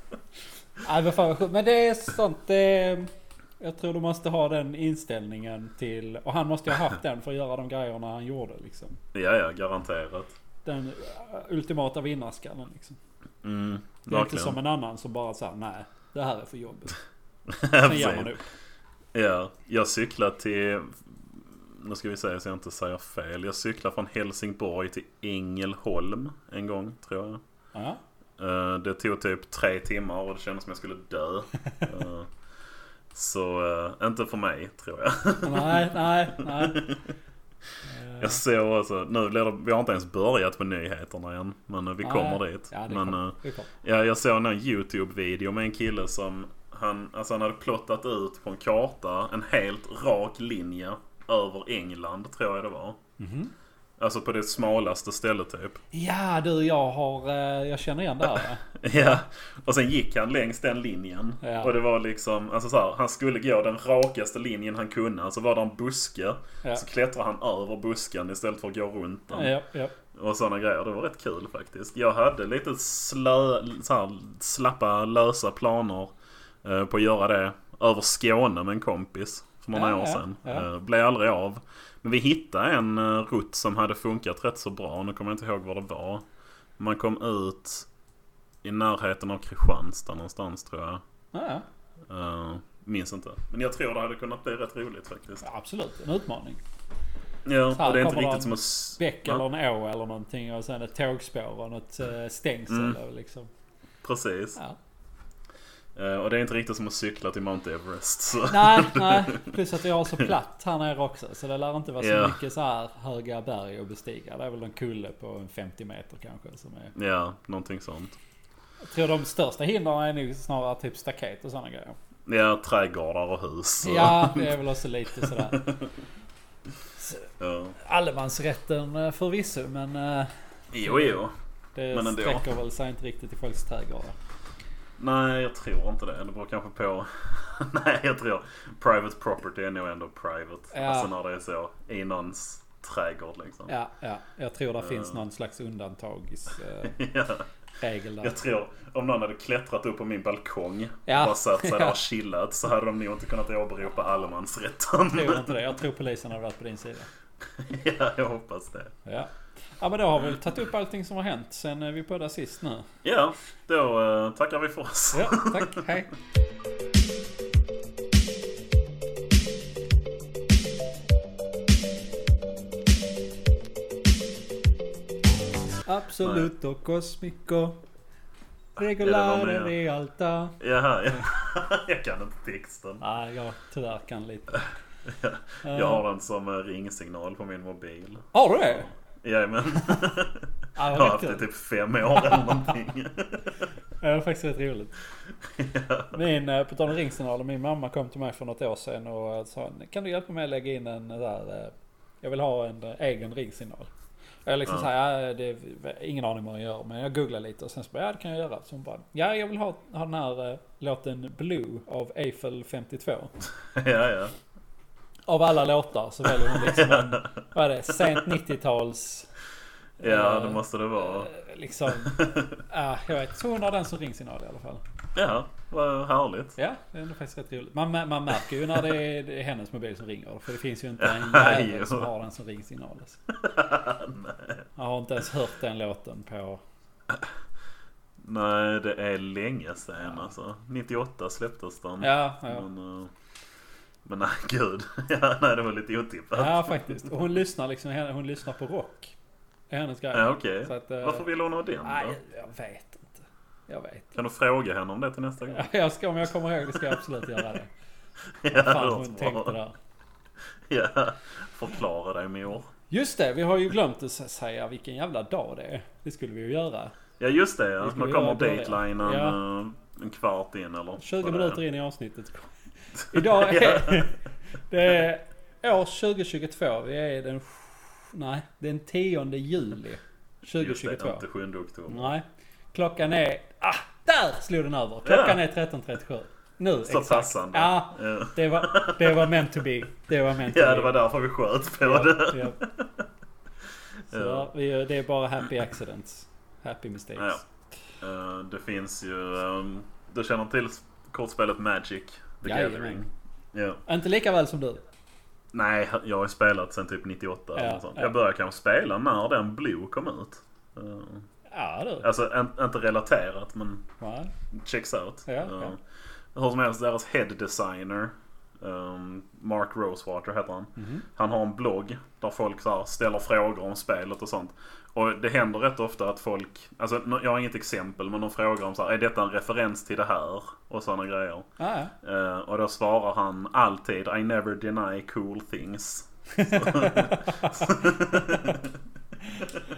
Nej men fan vad sjukt. Men det är sånt. Det, jag tror du måste ha den inställningen till. Och han måste ju ha haft den för att göra de grejerna han gjorde liksom. ja, ja, garanterat. Den äh, ultimata vinnarskallen liksom. Mm, Det är inte verkligen. som en annan som bara säger nej. Det här är för jobbigt. Ja, Sen ger precis. man upp. Ja, jag cyklar till... Nu ska vi säga så jag inte säger fel. Jag cyklar från Helsingborg till Ängelholm en gång, tror jag. Ja. Eh, Det tog typ tre timmar och det kändes som jag skulle dö. Eh, Så eh, inte för mig, tror jag. Nej, nej, nej. Eh, Jag såg alltså, nu blir det, vi har inte ens börjat med nyheterna än. Men eh, vi Nej. kommer dit. Ja, det men, kommer. eh, det kommer. Ja, jag såg någon YouTube-video med en kille som han, alltså han hade plottat ut på en karta en helt rak linje över England, tror jag det var. Mhm. Alltså på det smalaste stället typ. Ja du, jag har... eh, Jag känner igen det här. va? Ja, och sen gick han längs den linjen. Ja. Och det var liksom, alltså så här, han skulle gå den rakaste linjen han kunde. Så var det en buske. Ja. Så klättrade han över busken istället för att gå runt den. Ja, ja. Och sådana grejer. Det var rätt kul faktiskt. Jag hade lite slö, så här, slappa, lösa planer eh, på att göra det över Skåne med en kompis för några Ja, år ja, sedan. ja. Eh, blev aldrig av. Men vi hittade en eh, rutt som hade funkat rätt så bra. Nu kommer jag inte ihåg var det var. Man kom ut i närheten av Kristianstad någonstans tror jag. Ja, ja. Eh, minns inte. Men jag tror det hade kunnat bli rätt roligt faktiskt. Ja, Absolut, en utmaning. Så Ja, här och det är inte kommer riktigt de som att... s- Bäck Ja, eller en å eller någonting och sen ett tågspår och något eh, stängsel. Mm. och Liksom. Precis. Ja. Eh, Och det är inte riktigt som att cykla till Mount Everest. Så. Nej, nej. Plus att vi har så platt här nere också. Så det lär inte vara så Ja. mycket så här höga berg att bestiga. Det är väl en kulle på en 50 meter kanske. Som är. Ja, någonting sånt. Jag tror de största hindren är nog snarare typ staket och sådana grejer. Ja, trädgårdar och hus. och- Ja, det är väl också lite sådär. Så, Ja. Allemansrätten eh, förvisso, men eh, Jo, jo. det Men ändå. sträcker väl sig inte riktigt i folks trädgårdar. Nej, jag tror inte det. Det beror kanske på. Nej, jag tror private property är nog ändå private. Ja. Alltså när det är så i någons trädgård liksom. Ja, ja. Jag tror det Eh. finns någon slags undantagsregel Ja. där. Jag tror om någon hade klättrat upp på min balkong och Ja. bara satt sig där och chillat så hade de nog inte kunnat åberopa allemansrätten. Jag tror inte det. Jag tror polisen har varit på din sida. ja, jag hoppas det. Ja. Ja men då har vi väl tagit upp allting som har hänt sen eh, vi poddade sist nu. Ja, då eh, tackar vi för oss. Ja, tack. Hej. Absolut och Cosmico. Ja, det var Regulare med. Realta. Jaha, ja. jag kan inte texten. Nej, jag tyvärr kan lite. Jag har den som eh, ringsignal på min mobil. Har du det? Jajamän. Ja, Jag vad har haft det riktigt. typ fem år eller någonting. Ja, det var faktiskt rätt roligt. Min, eh, på tal om ringsignalen, min mamma kom till mig för något år sedan och eh, sa Kan du hjälpa mig att lägga in en eh, där eh, Jag vill ha en eh, egen ringsignal. Och Jag liksom Ja. ja. såhär, ja, det är ingen aning vad jag gör men jag googlar lite och sen så bara, ja det kan jag göra. Så hon bara, ja jag vill ha, ha den här eh, låten Blue av Eiffel 52. ja, ja. Av alla låtar så väljer hon liksom en, vad är det, sent 90-tals Ja, Eh, det måste det vara. eh, liksom, ja jag vet, så hon har den som ringsignal i alla fall. Ja, vad härligt. Ja, det är ändå faktiskt rätt roligt. Man, mär- man märker ju när det är, det är hennes mobil som ringer. För det finns ju inte en Ja, jo. jävel som har den som ringsignal. Alltså. Jag har inte ens hört den låten på... Nej, det är länge sedan alltså. 98 släpptes den. Ja, ja. Men, eh, men nej, gud. ja, nej, det var lite otippat. ja faktiskt. Och hon lyssnar liksom hon lyssnar på rock. Det är hennes grej. Ja, okej. Så att, eh, Varför ville hon ha den då? Nej, jag vet inte. Jag vet. Kan du fråga henne om det till nästa gång? Ja, Jag ska, om jag kommer ihåg det ska jag absolut göra det. Ja, Vad fan låter hon tänkte där. Ja, förklara dig mor. Just det, vi har ju glömt att säga vilken jävla dag det är. Det skulle vi ju göra. Ja just det, Det ja. ska man vi kommer göra i början. datelinen Ja. eh, en kvart in eller 20 vad det är. minuter in i avsnittet. Idag är det är år 2022. Vi är den... sj- Nej, den 10 juli Just det, 2022. inte 7 oktober. Nej. Klockan är... Ah! Där slog den över. Klockan är 13.37. Nu Så exakt. passande. Ja, Ja. det var, det var meant to be. Det var meant to Ja, be. det var därför vi sköt på det. Ja, ja. Ja. Så vi, det är bara happy accidents. Happy mistakes. Ja. Eh, det finns ju... ehm, du känner till kortspelet Magic the Jajamän. Gathering? Ja. Inte lika väl som du. Nej, jag har ju spelat sen typ 98 eller Ja, något sånt. ja. Jag började kanske spela när den Blue kom ut. Eh, Ja du. alltså en, inte relaterat men Ja. checks out. Ja, Eh, ja. Hur som helst, deras head designer ehm, Mark Rosewater heter han. Mhm. Han har en blogg där folk så här ställer frågor om spelet och sånt. Och det händer rätt ofta att folk, alltså nå- jag har inget exempel men de frågar om så här, är detta en referens till det här? Och sådana grejer. Ja, ja. Eh, och då svarar han alltid I never deny cool things.